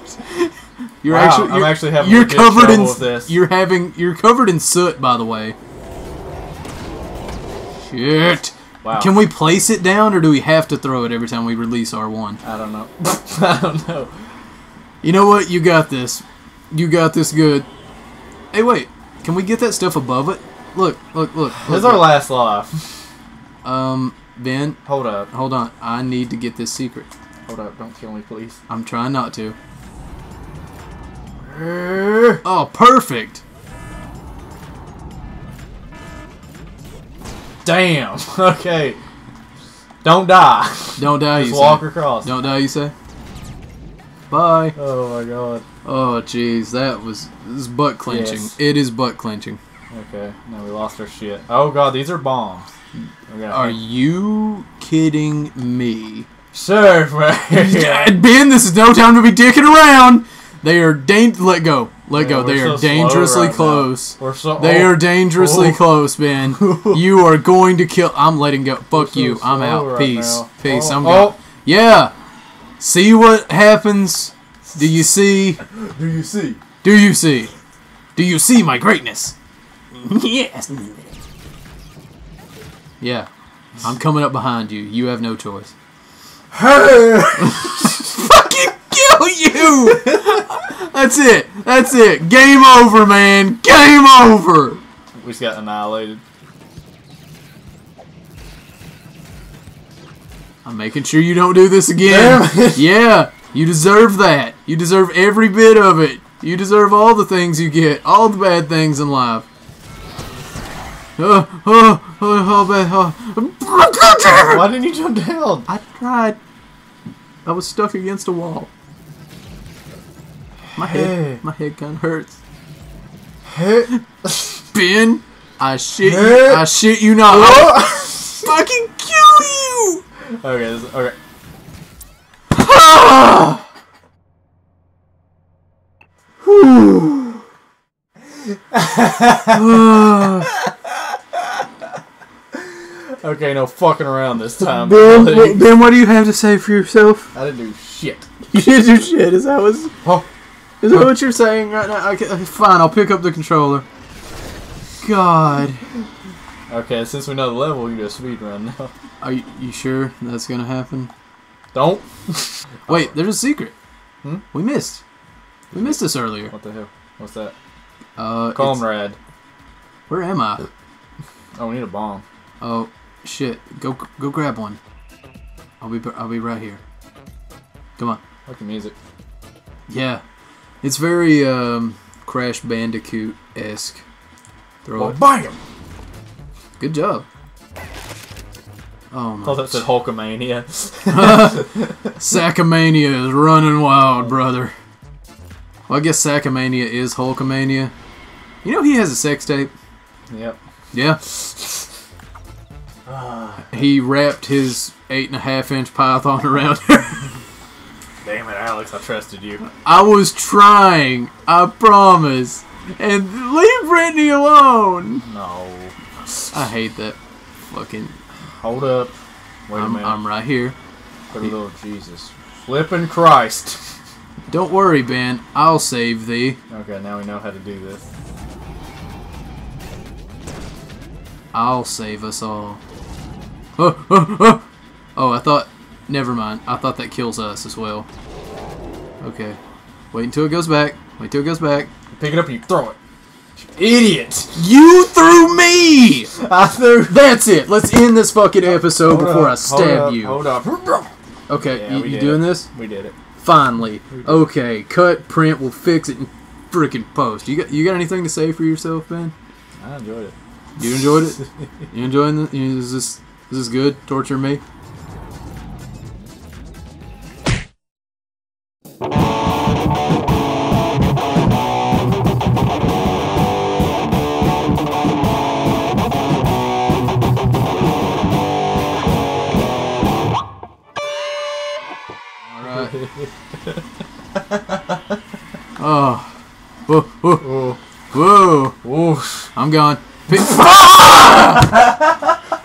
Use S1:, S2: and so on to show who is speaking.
S1: you're
S2: Wow,
S1: actually
S2: I'm
S1: you're,
S2: actually having
S1: you're covered in
S2: this.
S1: you're having you're covered in soot by the way. Shit.
S2: Wow.
S1: Can we place it down or do we have to throw it every time we release R1?
S2: I don't know. I don't know.
S1: You know what? You got this. You got this good. Hey, wait. Can we get that stuff above it? Look, look, look.
S2: This is our last life.
S1: Um, Ben,
S2: Hold up.
S1: hold on. I need to get this secret.
S2: Hold up. Don't kill me, please.
S1: I'm trying not to. Oh, perfect.
S2: Damn. Okay. Don't die.
S1: Don't die,
S2: Just
S1: you
S2: walk
S1: say.
S2: across.
S1: Don't die, you say. Bye.
S2: Oh my god.
S1: Oh, jeez, that was this butt clenching.
S2: Yes.
S1: It is butt clenching.
S2: Okay. Now we lost our shit. Oh god, these are bombs.
S1: Are you kidding me?
S2: Man.
S1: Ben, this is no time to be dicking around. They are dang. Let go. Let
S2: Yeah,
S1: go. They
S2: we're so
S1: dangerously
S2: right
S1: close.
S2: We're so.
S1: They
S2: oh,
S1: are dangerously
S2: Oh.
S1: close, Ben. you are going to kill. I'm letting go. Fuck
S2: so
S1: you. I'm out.
S2: right
S1: Peace.
S2: now.
S1: Peace.
S2: Oh,
S1: I'm
S2: oh.
S1: gone. Yeah. See what happens? Do you see?
S2: Do you see?
S1: Do you see? Do you see my greatness? yes. Yeah. I'm coming up behind you. You have no choice.
S2: Hey!
S1: Fucking kill you! That's it. That's it. Game over, man. Game over.
S2: we just got annihilated.
S1: I'm making sure you don't do this again. Yeah, you deserve that. You deserve every bit of it. You deserve all the things you get, all the bad things in life. Oh, oh, oh, oh, bad. Oh.
S2: Why didn't you jump down?
S1: I tried. I was stuck against a wall. My
S2: Hey.
S1: head, my head kind of hurts.
S2: Hey.
S1: Ben, I shit you. I shit you not. I'll fucking.
S2: Okay. This, okay. Okay. No fucking around this time.
S1: Ben,
S2: buddy.
S1: ben, what do you have to say for yourself?
S2: I didn't do shit.
S1: You didn't do shit. Is that, was,
S2: Oh.
S1: is that what you're saying right now? Okay, fine, I'll pick up the controller. God.
S2: Okay. Since we know the level, we can do a speed run now.
S1: Are you, you sure that's gonna happen?
S2: Don't.
S1: Wait, there's a secret.
S2: Hmm?
S1: We missed. We missed this earlier.
S2: What the hell? What's that?
S1: Uh,
S2: Comrade.
S1: where am I?
S2: Oh, we need a bomb.
S1: Oh, shit. Go go grab one. I'll be I'll be right here. Come on.
S2: Like the music.
S1: Yeah. It's very um Crash Bandicoot esque. Throw
S2: Well,
S1: it.
S2: bam!
S1: Good job. Oh
S2: thought
S1: my.
S2: that said Hulkamania.
S1: Sackamania is running wild, brother. Well, I guess Sackamania is Hulkamania. You know he has a sex tape.
S2: yep.
S1: Yeah. He wrapped his eight and a half inch python around her.
S2: Damn it, Alex! I trusted you.
S1: I was trying, I promise. And leave Britney alone.
S2: No.
S1: I hate that fucking.
S2: Hold up. Wait a
S1: I'm,
S2: minute.
S1: I'm right here.
S2: A little Jesus. Flippin' Christ.
S1: Don't worry, Ben. I'll save thee.
S2: Okay, now we know how to do this.
S1: I'll save us all. Oh, oh, oh. oh, I thought. Never mind. I thought that kills us as well. Okay. Wait until it goes back. Wait until it goes back.
S2: You pick it up and you throw it. Idiot!
S1: You threw me!
S2: I threw.
S1: That's it. Let's end this fucking episode
S2: Hold
S1: before
S2: up,
S1: I stab
S2: hold up,
S1: you.
S2: Hold up.
S1: Okay,
S2: Yeah,
S1: you, you doing
S2: it.
S1: this?
S2: We did it.
S1: Finally. Okay, cut, print, we'll fix it in freaking post. You got you got anything to say for yourself, Ben?
S2: I enjoyed it.
S1: You enjoyed it? You enjoying this? Is this is this good? Torture me? Whoa, whoa, whoa.
S2: oof.
S1: I'm gone. Pi- ah!